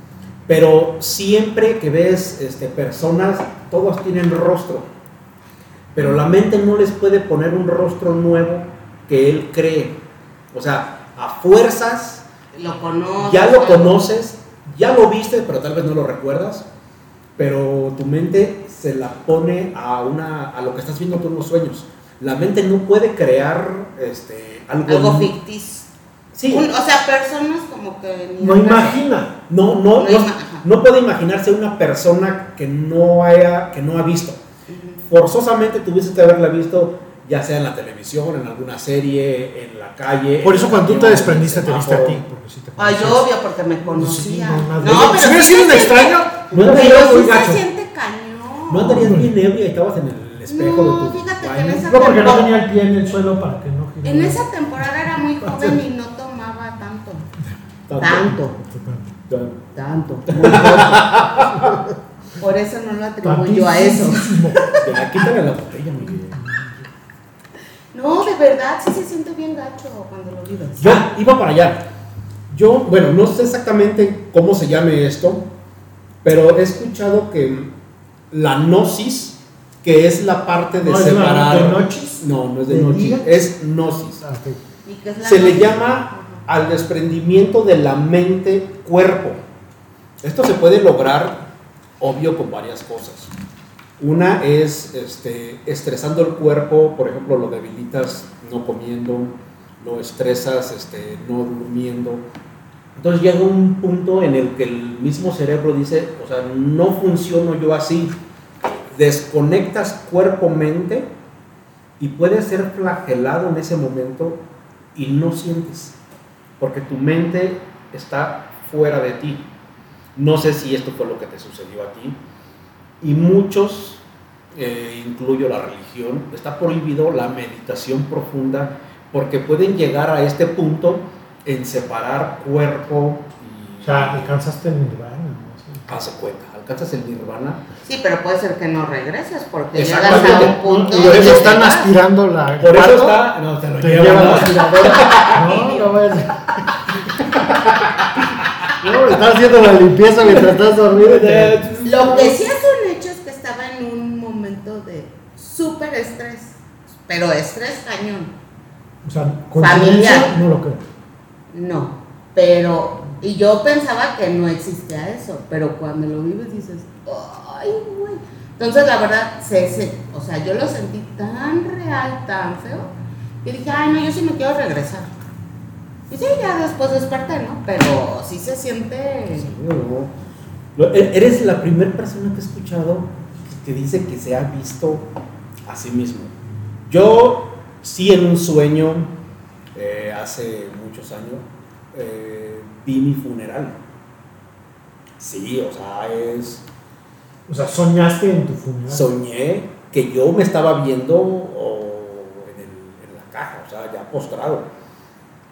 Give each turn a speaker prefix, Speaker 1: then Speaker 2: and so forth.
Speaker 1: pero siempre que ves este, personas, todas tienen rostro, pero la mente no les puede poner un rostro nuevo que él cree, o sea, a fuerzas
Speaker 2: lo conoces.
Speaker 1: Ya lo conoces, ya lo viste, pero tal vez no lo recuerdas. Pero tu mente se la pone a, una, a lo que estás viendo tú en los sueños. La mente no puede crear este, algo,
Speaker 2: Algo ficticio.
Speaker 1: Sí,
Speaker 2: Un- o sea, personas como que... ni
Speaker 3: No
Speaker 2: una-
Speaker 3: imagina.
Speaker 1: no, no,
Speaker 2: No
Speaker 1: no,
Speaker 2: ima- ajá.
Speaker 1: no puede imaginarse una persona que no, haya, que no ha visto. Forzosamente tuviste que haberla visto, ya sea en la televisión, en alguna serie, en la calle.
Speaker 3: Por
Speaker 1: en
Speaker 3: eso
Speaker 1: el
Speaker 3: cuando tú
Speaker 1: avión, en
Speaker 3: te
Speaker 1: el
Speaker 3: desprendiste te viste a ti.
Speaker 1: semáforo.
Speaker 3: Porque sí te
Speaker 2: Ay,
Speaker 3: conocías.
Speaker 2: yo obvio, porque me
Speaker 3: Sí,
Speaker 2: conocía.
Speaker 3: no,
Speaker 2: No,
Speaker 3: madre. si hubiera
Speaker 2: sí
Speaker 3: sido un
Speaker 2: se
Speaker 3: extraño,
Speaker 1: No
Speaker 2: siente-
Speaker 1: andarías
Speaker 2: pero
Speaker 1: muy
Speaker 2: sí
Speaker 1: gacho.
Speaker 2: se siente cañón.
Speaker 1: No andarías bien ebria y estabas en el espejo
Speaker 2: No,
Speaker 1: de tu
Speaker 2: fíjate que
Speaker 1: baño.
Speaker 2: en esa-
Speaker 3: No, porque no tenía el pie en el suelo para que no girara.
Speaker 2: En esa temporada era muy joven y no tomaba tanto. Tanto,
Speaker 1: tanto.
Speaker 2: tanto. muy poco. Por eso no lo atribuyo a eso.
Speaker 3: Tantísimo.
Speaker 1: Ya, quítale la botella, mi querido.
Speaker 2: No, de verdad, sí se siente bien gacho cuando lo vives.
Speaker 1: Yo iba para allá. Yo, bueno, no sé exactamente cómo se llame esto, pero he escuchado que la gnosis, que es la parte de
Speaker 3: No, es la-
Speaker 1: separar.
Speaker 3: ¿de noches?
Speaker 1: No, no es de,
Speaker 3: ¿De
Speaker 1: noches,
Speaker 3: día?
Speaker 1: es gnosis.
Speaker 3: Ah, ok.
Speaker 2: ¿Y qué es la
Speaker 1: Se le
Speaker 2: noche?
Speaker 1: llama al desprendimiento de la mente-cuerpo. Esto se puede lograr, obvio, con varias cosas. Una es este, estresando el cuerpo, por ejemplo, lo debilitas no comiendo, lo estresas este, no durmiendo. Entonces llega un punto en el que el mismo cerebro dice, o sea, no funciono yo así. Desconectas cuerpo-mente y puedes ser flagelado en ese momento y no sientes, porque tu mente está fuera de ti. No sé si esto fue lo que te sucedió a ti. Y muchos, eh, incluyo la religión, está prohibido la meditación profunda porque pueden llegar a este punto en separar cuerpo y...
Speaker 3: O sea, alcanzaste el nirvana. ¿no? Sí.
Speaker 1: Haz de cuenta, alcanzas el nirvana.
Speaker 2: Sí, pero puede ser que no regreses porque llegas a
Speaker 1: Exactamente.
Speaker 2: un punto.
Speaker 3: Y por eso
Speaker 2: donde
Speaker 3: están
Speaker 2: vas.
Speaker 3: aspirando la.
Speaker 1: Por eso
Speaker 3: cuarto,
Speaker 1: está... No, te lo
Speaker 3: Te
Speaker 1: llevan,
Speaker 3: llevan la
Speaker 1: ¿no?
Speaker 3: aspiradora. No, no vayas. No, estás haciendo la limpieza mientras estás dormido. y te-
Speaker 2: Lo que sí es un hecho es que estaba en un momento de súper estrés, pero estrés cañón.
Speaker 3: O sea, coincidencia,
Speaker 2: Familiar.
Speaker 3: no lo creo.
Speaker 2: No, pero. Y yo pensaba que no existía eso, pero cuando lo vives dices, ¡ay, güey! Entonces, la verdad, se, se- o sea, yo lo sentí tan real, tan feo, que dije, ¡ay, no, yo sí me quiero regresar! Y sí, ya después desperté, ¿no? Pero sí se siente.
Speaker 1: Sí, no. No, e- Eres la primera persona que he escuchado que que dice que se ha visto a sí mismo. Yo sí en un sueño, eh, hace muchos años, eh, vi mi funeral. Sí, o sea, es...
Speaker 3: O sea, soñaste en tu funeral.
Speaker 1: Soñé que yo me estaba viendo o, en, el- en la caja, o sea, ya postrado.